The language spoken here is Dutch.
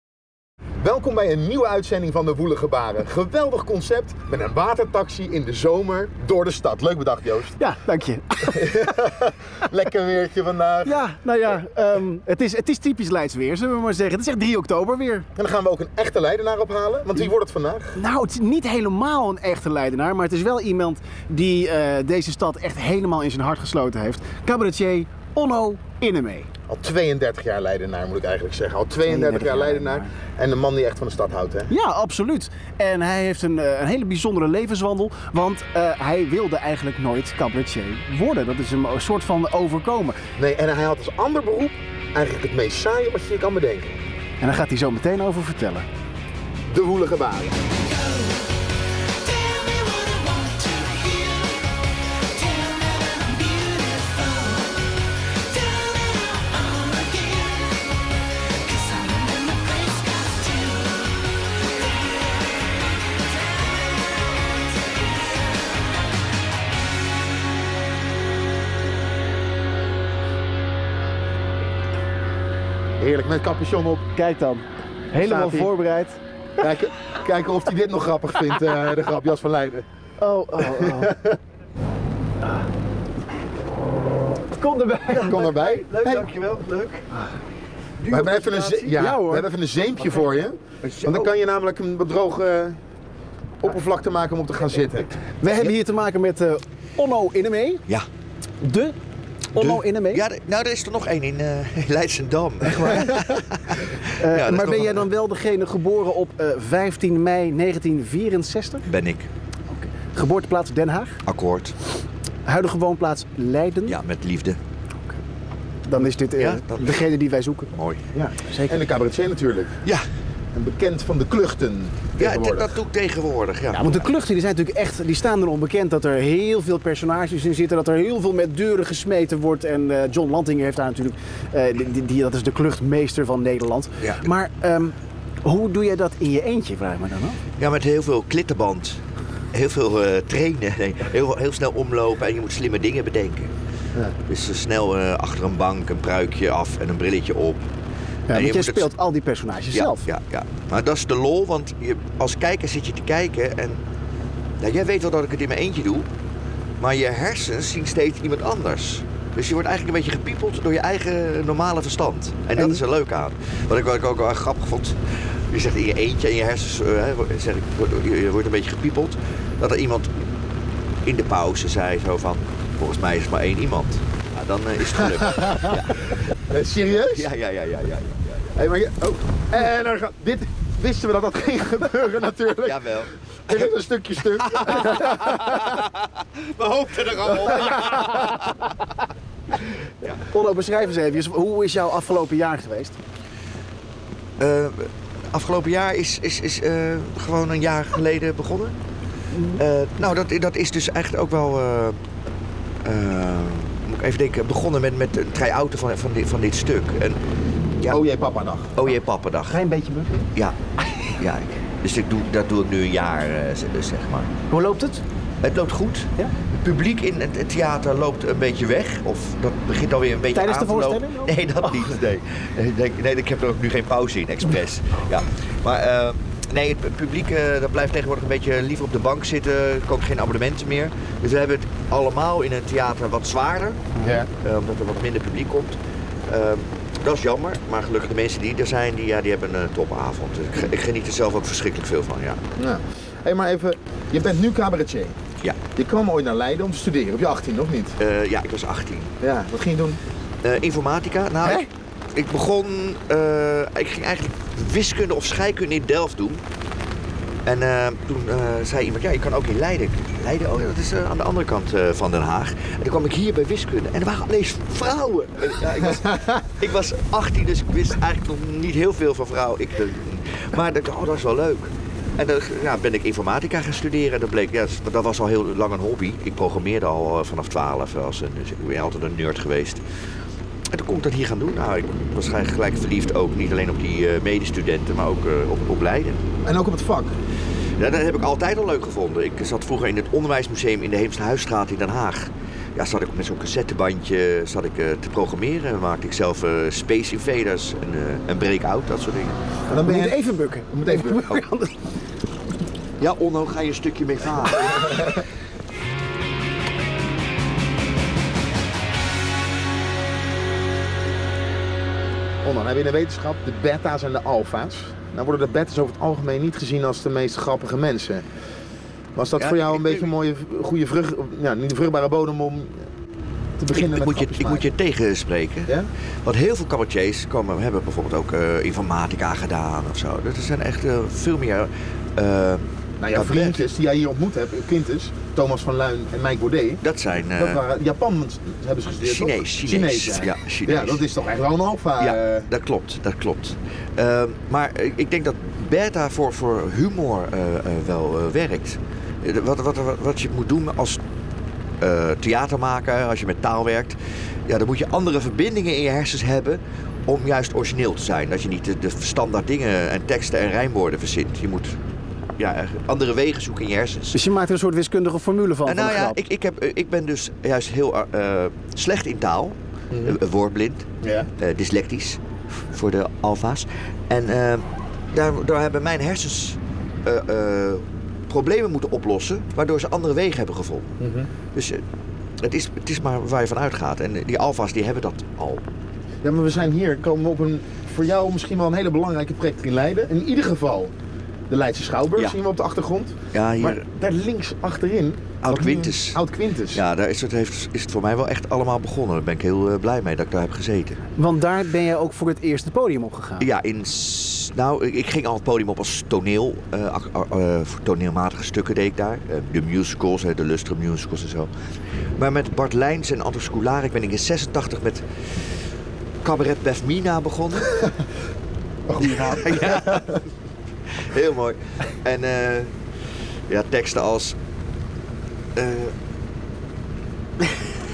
Welkom bij een nieuwe uitzending van de Woelige Baren. Geweldig concept met een watertaxi in de zomer door de stad. Leuk bedacht Joost. Ja, dank je. Lekker weertje vandaag. Ja, nou ja, ehm, het, is, het is typisch Leids weer, zullen we maar zeggen. Het is echt 3 oktober weer. En dan gaan we ook een echte Leidenaar ophalen. Want wie wordt het vandaag? Nou, het is niet helemaal een echte Leidenaar, maar het is wel iemand die eh, deze stad echt helemaal in zijn hart gesloten heeft. Cabaretier Onno Innemee. Al 32 jaar Leidenaar moet ik eigenlijk zeggen. Al 32 jaar Leidenaar. En een man die echt van de stad houdt hè? Ja, absoluut. En hij heeft een, eh, een hele bijzondere levenswandel, want eh, hij wilde eigenlijk nooit cabaretier worden. Dat is hem een soort van overkomen. Nee, en hij had als ander beroep eigenlijk het meest saaie wat je je kan bedenken. En daar gaat hij zo meteen over vertellen. De Woelige Baren. Heerlijk, met capuchon op. Kijk dan, helemaal voorbereid. Kijken, kijken of hij dit nog grappig vindt, eh, de grap Jas van Leiden. Oh, oh, oh. Kom erbij. Kom erbij. Leuk, Hey. dankjewel. Leuk. We hebben even een, ja, Ja, hoor. we hebben even een zeempje voor je. Want dan kan je namelijk een bedrogen oppervlakte maken om op te gaan zitten. We hebben hier te maken met eh Onno Innemee. Ja. De Onno De- Innemee. Ja, d- nou, er is er nog één in eh Leidsendam. Eh, ja, dat is maar ben jij een- dan wel degene geboren op eh, 15 mei 1964? Ben ik. Geboorteplaats Den Haag. Akkoord. Huidige woonplaats Leiden. Ja, met liefde. Dan is dit eh, Ja, dat- degene die wij zoeken. Mooi. Ja, zeker. En de cabaretier natuurlijk. Ja, En bekend van de kluchten ja dat doe ik tegenwoordig. Ja. Ja, want de kluchten die zijn natuurlijk echt, die staan erom bekend dat er heel veel personages in zitten, dat er heel veel met deuren gesmeten wordt. En eh, John Lantinger heeft daar natuurlijk, eh, die, dat is de kluchtmeester van Nederland. Ja. Maar ehm, hoe doe jij dat in je eentje, vraag ik me dan af? ja, met heel veel klittenband. Heel veel eh, trainen. Nee, heel, heel snel omlopen en je moet slimme dingen bedenken. Dus eh, snel eh, achter een bank een pruikje af en een brilletje op. Ja, En je het- speelt al die personages Ja, zelf. ja, ja. Maar dat is de lol, want je, als kijker zit je te kijken en nou, jij weet wel dat ik het in mijn eentje doe, maar je hersens zien steeds iemand anders. Dus je wordt eigenlijk een beetje gepiepeld door je eigen normale verstand. En dat is er leuk aan. Wat ik, wat ik ook wel grappig vond, je zegt in je eentje en je hersens, hè, zeg ik, je wordt een beetje gepiepeld. Dat er iemand in de pauze zei zo van, volgens mij is er maar één iemand. Nou, dan eh, is het gelukt. Eh, serieus? ja, ja, ja, ja, ja. ja. Hey, maar je, oh. En dan gaat, dit wisten we dat dat ging gebeuren natuurlijk. Jawel. Er is een stukje stuk. We hoopten er al op. Onno, beschrijf eens even, hoe is jouw afgelopen jaar geweest? Eh, afgelopen jaar is, is, is eh, gewoon een jaar geleden begonnen. Eh, nou, dat, dat is dus eigenlijk ook wel. Eh, eh, ik even denken, begonnen met, met een try-outen van, van, dit, van dit stuk. En, ja, Oh jee, papa dag. oh jee, pappendag. Ga je een beetje bukken? Ja, ja. Dus ik doe, dat doe ik nu een jaar, eh, z- zeg maar. Hoe loopt het? Het loopt goed. Ja? Het publiek in het, theater loopt een beetje weg. Of dat begint alweer een beetje Tijdens aan de te lopen. voorstelling ook? Nee, dat niet. Nee. Nee, nee, nee, ik heb er ook nu geen pauze in, expres. Ja. Maar eh, nee, het, publiek eh, dat blijft tegenwoordig een beetje liever op de bank zitten. Er komen geen abonnementen meer. Dus we hebben het allemaal in het theater wat zwaarder. Ja. eh, omdat er wat minder publiek komt. Eh, dat is jammer, maar gelukkig de mensen die er zijn, die, ja, die hebben een topavond. Dus ik, ge- ik geniet er zelf ook verschrikkelijk veel van, ja. Nou, hey, maar even, je bent nu cabaretier. Ja, Je kwam ooit naar Leiden om te studeren, op je 18 of niet? Eh, ja ik was 18. Ja, wat ging je doen? Informatica. Nou, ik, ik begon. ik ging eigenlijk wiskunde of scheikunde in Delft doen. En eh, toen eh, zei iemand, ja, je kan ook in Leiden. Leiden, oh ja, dat is eh, aan de andere kant van Den Haag. En toen kwam ik hier bij wiskunde en er waren alleen vrouwen. En, ja, ik, was, ik was 18, dus ik wist eigenlijk nog niet heel veel van vrouwen. Ik, maar dat, oh, dat is wel leuk. En dan ja, ben ik informatica gaan studeren. En dat, bleek, ja, dat was al heel lang een hobby. Ik programmeerde al vanaf 12. Als een, dus ik ben altijd een nerd geweest. En toen kon ik dat hier gaan doen. Nou, ik was eigenlijk gelijk verliefd ook. Niet alleen op die eh, medestudenten, maar ook eh, op, op Leiden. En ook op het vak. Ja, dat heb ik altijd al leuk gevonden. Ik zat vroeger in het onderwijsmuseum in de Heemsterhuisstraat in Den Haag. ja, zat ik met zo'n cassettebandje zat ik, eh, te programmeren. Maakte ik zelf eh, Space Invaders en, eh en Breakout, dat soort dingen. En dan Je ben moet je... even bukken. Je moet even bukken. Anders- Ja, Onno, ga je een stukje mee varen. Oh, dan heb je in de wetenschap de beta's en de alfa's. Nou worden de beta's over het algemeen niet gezien als de meest grappige mensen. Was dat Ja, voor jou een beetje een mooie, goede vrucht, ja, niet vruchtbare bodem om te beginnen ik met moet je, ik moet je tegenspreken. Ja? Want heel veel cabaretiers komen, hebben bijvoorbeeld ook eh, informatica gedaan of zo. Dat zijn echt eh, veel meer... eh, Nou, jouw vriendjes die jij hier ontmoet hebt, Quintus, Thomas van Luin en Mike Baudet, Dat zijn... eh, dat waren Japan hebben ze gestudeerd, toch? Chinees, Chinees. ja. Ja, Chinees. Ja, dat is toch echt wel een alfa. Ja, eh, dat klopt, dat klopt. Ehm, maar ik, denk dat beta voor, voor humor eh, eh, wel eh, werkt. Eh, Wat, wat, wat, wat je moet doen als eh, theatermaker, als je met taal werkt, ja, dan moet je andere verbindingen in je hersens hebben om juist origineel te zijn. Dat je niet de, de standaard dingen en teksten en rijmwoorden verzint. Je moet ja, andere wegen zoeken in je hersens. Dus je maakt er een soort wiskundige formule van. En van nou ja, ik, ik, heb, eh, ik ben dus juist heel eh, slecht in taal, eh, woordblind ja. eh, dyslectisch voor de alfa's. En eh, daar, daar hebben mijn hersens eh, eh, problemen moeten oplossen, waardoor ze andere wegen hebben gevonden. Dus eh, het, is, het is maar waar je van uitgaat. En die alfa's die hebben dat al. ja, maar we zijn hier, komen we op een voor jou misschien wel een hele belangrijke project in Leiden. In ieder geval de Leidse Schouwburg Ja. zien we op de achtergrond. Ja, hier, Maar daar links achterin... Oud Quintus. Oud Quintus. ja, daar is het, heeft, is het voor mij wel echt allemaal begonnen. Daar ben ik heel eh, blij mee dat ik daar heb gezeten. Want daar ben jij ook voor het eerst het podium opgegaan. Ja, in, nou, ik- ik ging al het podium op als toneel. eh, eh, voor toneelmatige stukken deed ik daar. De musicals, de Lustrum musicals en zo. Maar met Bart Lijns en Anders Coularik ben ik in 86 met Cabaret Befmina begonnen. Een goede naam. ja. Heel mooi. En eh, ja, teksten als... eh,